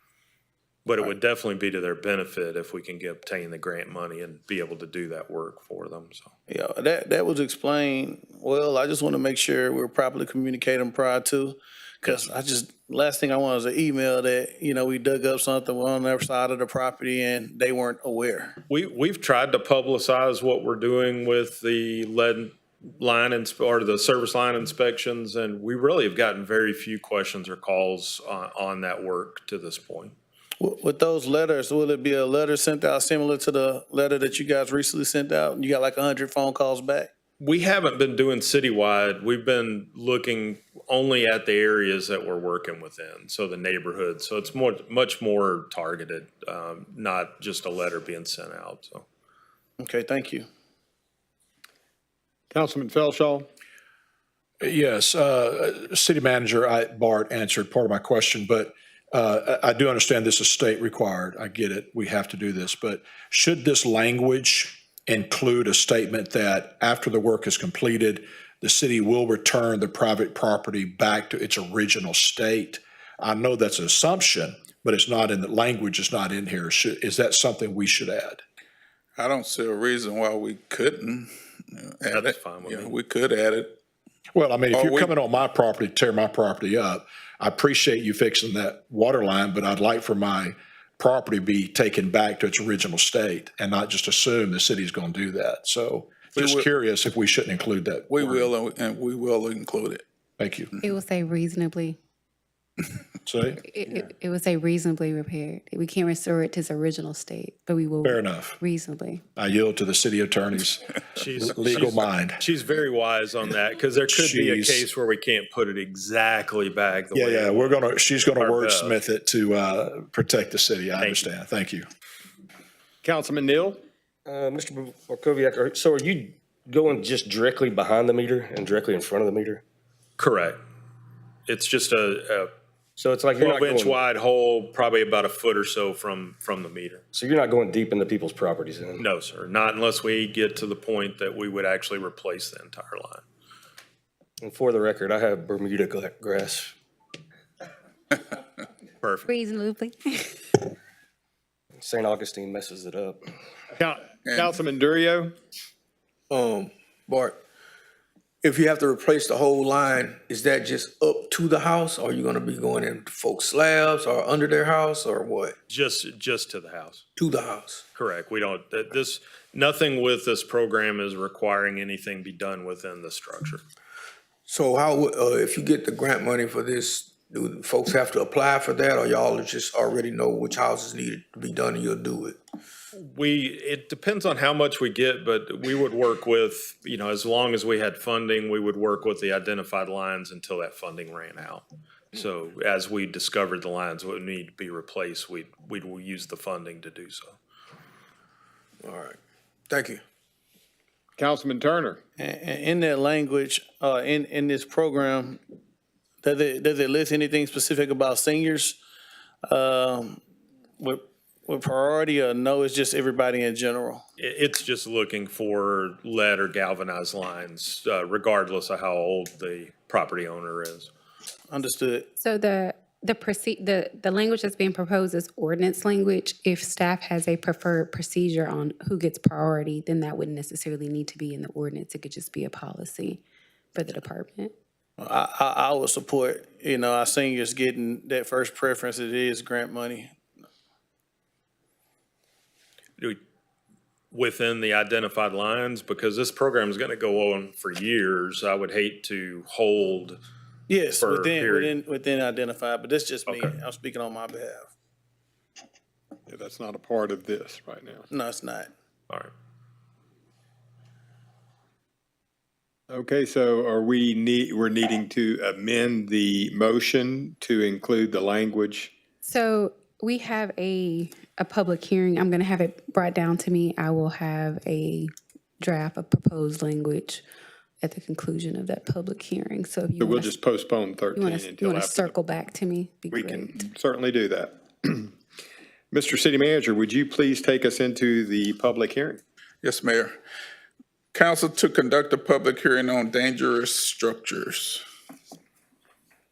But it would definitely be to their benefit if we can get, obtain the grant money and be able to do that work for them, so. Yeah, that, that was explained. Well, I just want to make sure we're properly communicating prior to, because I just, last thing I want is an email that, you know, we dug up something on their side of the property and they weren't aware. We, we've tried to publicize what we're doing with the lead line and, or the service line inspections, and we really have gotten very few questions or calls on, on that work to this point. With, with those letters, will it be a letter sent out similar to the letter that you guys recently sent out? And you got like a hundred phone calls back? We haven't been doing citywide. We've been looking only at the areas that we're working within, so the neighborhoods. So it's more, much more targeted, um, not just a letter being sent out, so. Okay, thank you. Councilman Felshaw, Yes, uh, City Manager I- Bart answered part of my question, but uh, I I do understand this is state required. I get it. We have to do this. But should this language include a statement that after the work is completed, the city will return the private property back to its original state? I know that's an assumption, but it's not in the language, it's not in here. Should- Is that something we should add? I don't see a reason why we couldn't. you know, add That's it. fine with You know, me. We could add it. Well, I mean, Are if you're we- coming on my property, to tear my property up, I appreciate you fixing that water line, but I'd like for my property be taken back to its original state and not just assume the city's going to do that. So just will- curious if we shouldn't include that. We word. will, and we- and we will include it. Thank you. It will say reasonably, See, it, it, it will say reasonably repaired. We can't restore it to its original state, but we will fair enough. reasonably. I yield to the city attorney's She's, legal she's- mind. she's very wise on that, because there could be a She's- case where we can't put it exactly back the Yeah, way. yeah, we're going to, she's going to Or both. wordsmith it to uh, protect the city. I Thank you. understand. Thank you. Councilman Neal, Uh, Mr. Barkoviac, are- so are you going just directly behind the meter and directly in front of the meter? Correct. It's just a, a So it's like you're not twelve inch going, wide hole, probably about a foot or so from, from the meter. so you're not going deep into people's properties then? No, sir, not unless we get to the point that we would actually replace the entire line. And for the record, I have Bermuda gla- grass. Perfect. Reasonably. St. Augustine messes it up. Coun- Councilman Durio, Um, Bart, if you have to replace the whole line, is that just up to the house? Or are you gonna be going in folks slabs or under their house or what? Just, just to the house. To the house? Correct. We don't, that this, nothing with this program is requiring anything be done within the structure. So how, would- uh, if you get the grant money for this, do folks have to apply for that or y'all just already know which houses needed to be done and you'll do it? We, it depends on how much we get, but we would work with, you know, as long as we had funding, we would work with the identified lines until that funding ran out. So as we discovered the lines would need to be replaced, we, we'd use the funding to do so. All right, thank you. Councilman Turner. And, and in that language, uh, in, in this program, does it, does it list anything specific about seniors? Um, with, with priority or no, it's just everybody in general? It, it's just looking for lead or galvanized lines, uh, regardless of how old the property owner is. Understood. So the, the proceed, the, the language that's being proposed is ordinance language. If staff has a preferred procedure on who gets priority, then that wouldn't necessarily need to be in the ordinance. It could just be a policy for the department. I, I, I would support, you know, our seniors getting that first preference, it is grant money. Do we- Within the identified lines, because this program is going to go on for years, I would hate to hold Yes, For a within, period. within, within identified, but that's just me. Okay. I'm speaking on my behalf. Yeah, that's not a part of this right now. No, it's not. All right. Okay, so are we need, we're needing to amend the motion to include the language? So we have a, a public hearing. I'm going to have it brought down to me. I will have a draft of proposed language at the conclusion of that public hearing. So if you So we'll want to, just postpone 13 you want to, you until want to after. circle back to me, be We great. can certainly do that. Mr. City Manager, would you please take us into the public hearing? Yes, Mayor. Council to conduct a public hearing on dangerous structures.